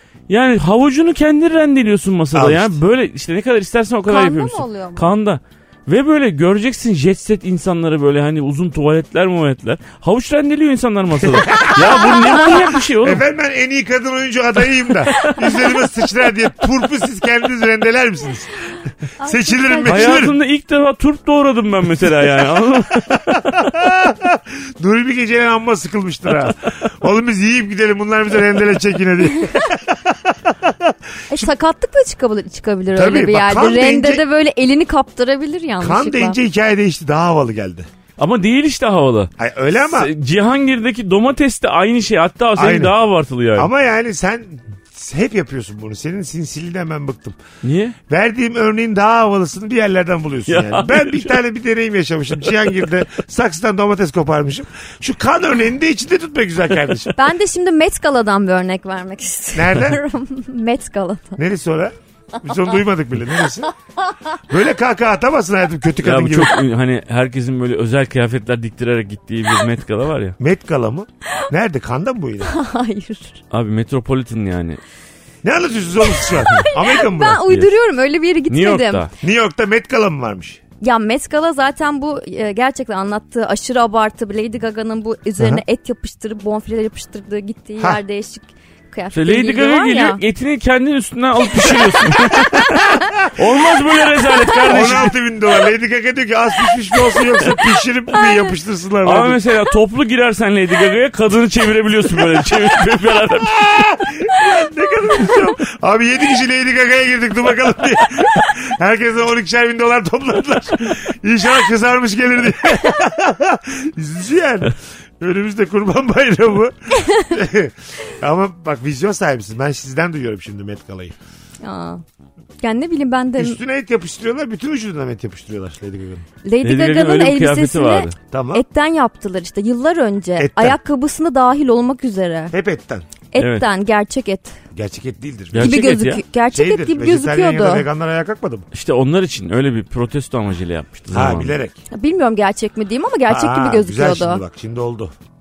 Yani havucunu kendin rendeliyorsun masada. Al Yani işte. böyle işte ne kadar istersen o kadar Kanda yapıyorsun. mı oluyor bu? Kanda. Ve böyle göreceksin jet set insanları böyle hani uzun tuvaletler muvaletler. Havuç rendeliyor insanlar masada. ya bu ne manyak bir şey oğlum. Efendim ben en iyi kadın oyuncu adayıyım da üzerime sıçrar diye turpu siz kendiniz rendeler misiniz? seçilirim meçilirim. Hayatımda ilk defa turp doğradım ben mesela yani. anladın mı? Nuri bir gecenin amma sıkılmıştır ha. Oğlum biz yiyip gidelim bunlar bize rendele çekine diye. E, sakatlık da çıkabilir, çıkabilir Tabii, öyle bir bak, yerde. kan Rende deyince- de böyle elini kaptırabilir yanlışlıkla. Kan deyince hikaye değişti daha havalı geldi. Ama değil işte havalı. Ay, öyle ama Se- Cihangir'deki domates de aynı şey. Hatta senin Aynı. daha abartılı yani. ama yani sen hep yapıyorsun bunu. Senin sinsiliğinden ben bıktım. Niye? Verdiğim örneğin daha havalısını bir yerlerden buluyorsun Ya yani. Ben bir tane bir deneyim yaşamışım. Cihangir'de saksıdan domates koparmışım. Şu kan örneğini de içinde tutma güzel kardeşim. Ben de şimdi Met Gala'dan bir örnek vermek istiyorum. Met Gala'dan. Neresi o lan? Biz onu duymadık bile. Neresi? Böyle kahkaha atamazsın hayatım kötü kadın Ya bu gibi. çok hani herkesin böyle özel kıyafetler diktirerek gittiği bir Met Gala var ya. Met Gala mı? Nerede? Kanda mı bu yine? Hayır. Abi Metropolitan yani. Ne anlatıyorsunuz oğlum siz şu an? Amerika mı bu? Ben uyduruyorum öyle bir yere gitmedim. New York'ta. New York'ta Met Gala mı varmış? Ya Met Gala zaten bu e, gerçekten anlattığı aşırı abartı Lady Gaga'nın bu üzerine Aha. et yapıştırıp bonfileler yapıştırdığı gittiği Ha. yer değişik kıyafetleri İşte Lady giydiği Gaga var geliyor ya. etini kendin üstünden alıp pişiriyorsun. Olmaz böyle rezalet kardeşim. 16 bin dolar. Lady Gaga diyor ki az pişmiş mi olsun yoksa pişirip mi yapıştırsınlar. Ama Abi, mesela toplu girersen Lady Gaga'ya kadını çevirebiliyorsun böyle. Çevirip beraber. ne kadar güzel. Abi 7 kişi Lady Gaga'ya girdik dur bakalım diye. Herkese 12'şer bin dolar topladılar. İnşallah kızarmış gelir diye. Üzücü yani. Önümüzde kurban bayramı. Ama bak vizyon sahibisiniz. Ben sizden duyuyorum şimdi Met Gala'yı. Aa. Yani ne bileyim ben de Üstüne et yapıştırıyorlar. Bütün vücuduna met yapıştırıyorlar Lady Gaga'nın. Lady, Lady Gaga'nın Gaga'nın öyle bir kıyafeti elbisesini vardı. Tamam. etten yaptılar işte yıllar önce. Etten. Ayakkabısını dahil olmak üzere. Hep etten. Etten gerçek et Gerçek et değildir. Ya- Gerçek gibi et ya. gözüküyor. Gerçek et gibi vejetaryen ya da gözüküyordu. veganlar ayağa kalkmadı mı? İşte onlar için öyle bir protesto amacıyla yapmıştı. Ha zamanında. bilerek. Bilmiyorum gerçek mi diyeyim ama gerçek Aa, gibi Güzel şimdi gözüküyordu. bak şimdi oldu.